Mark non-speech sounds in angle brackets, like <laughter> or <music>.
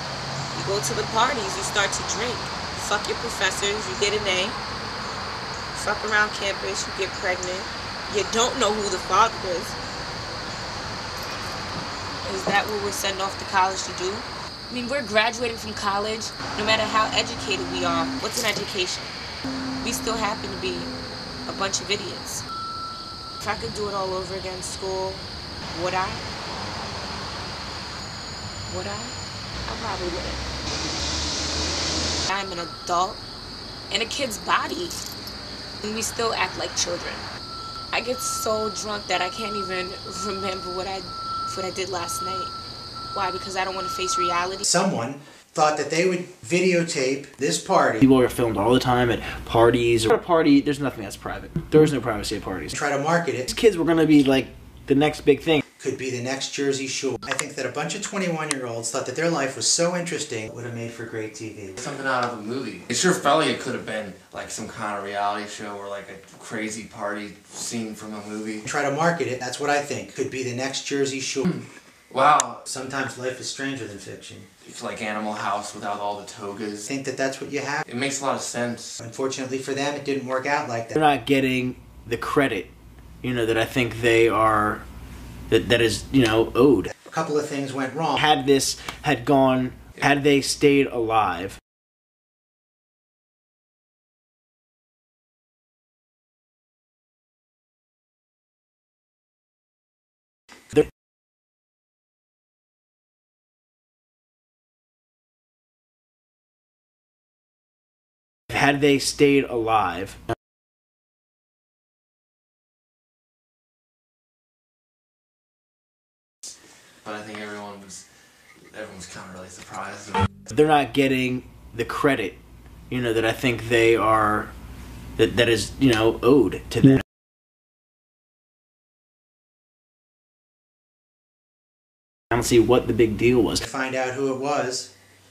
You go to the parties. You start to drink. Fuck your professors. You get an A. Fuck around campus. You get pregnant. You don't know who the father is. Is that what we're sending off to college to do? I mean, we're graduating from college. No matter how educated we are, what's an education? We still happen to be a bunch of idiots. If I could do it all over again, school, would I? Would I? I probably wouldn't. I'm an adult in a kid's body, and we still act like children. I get so drunk that I can't even <laughs> remember what I what I did last night. Why? Because I don't want to face reality. Someone thought that they would videotape this party. People are filmed all the time at parties. At a party, there's nothing that's private. There's no privacy at parties. Try to market it. These kids were gonna be like the next big thing. Could be the next Jersey Shore. I think that a bunch of 21 year olds thought that their life was so interesting it would have made for great TV. Something out of a movie. It sure felt like it could have been like some kind of reality show or like a crazy party scene from a movie. Try to market it, that's what I think. Could be the next Jersey Shore. Hmm. Wow. Sometimes life is stranger than fiction. It's like Animal House without all the togas. I think that that's what you have. It makes a lot of sense. Unfortunately for them, it didn't work out like that. They're not getting the credit, you know, that I think they are, that, that is, you know, owed. A couple of things went wrong. Had this had gone, had they stayed alive, had they stayed alive, But I think everyone was everyone was kind of really surprised. they're not getting the credit, you know, that I think they are, that, that is, you know, owed to them. I don't see what the big deal was. To find out who it was,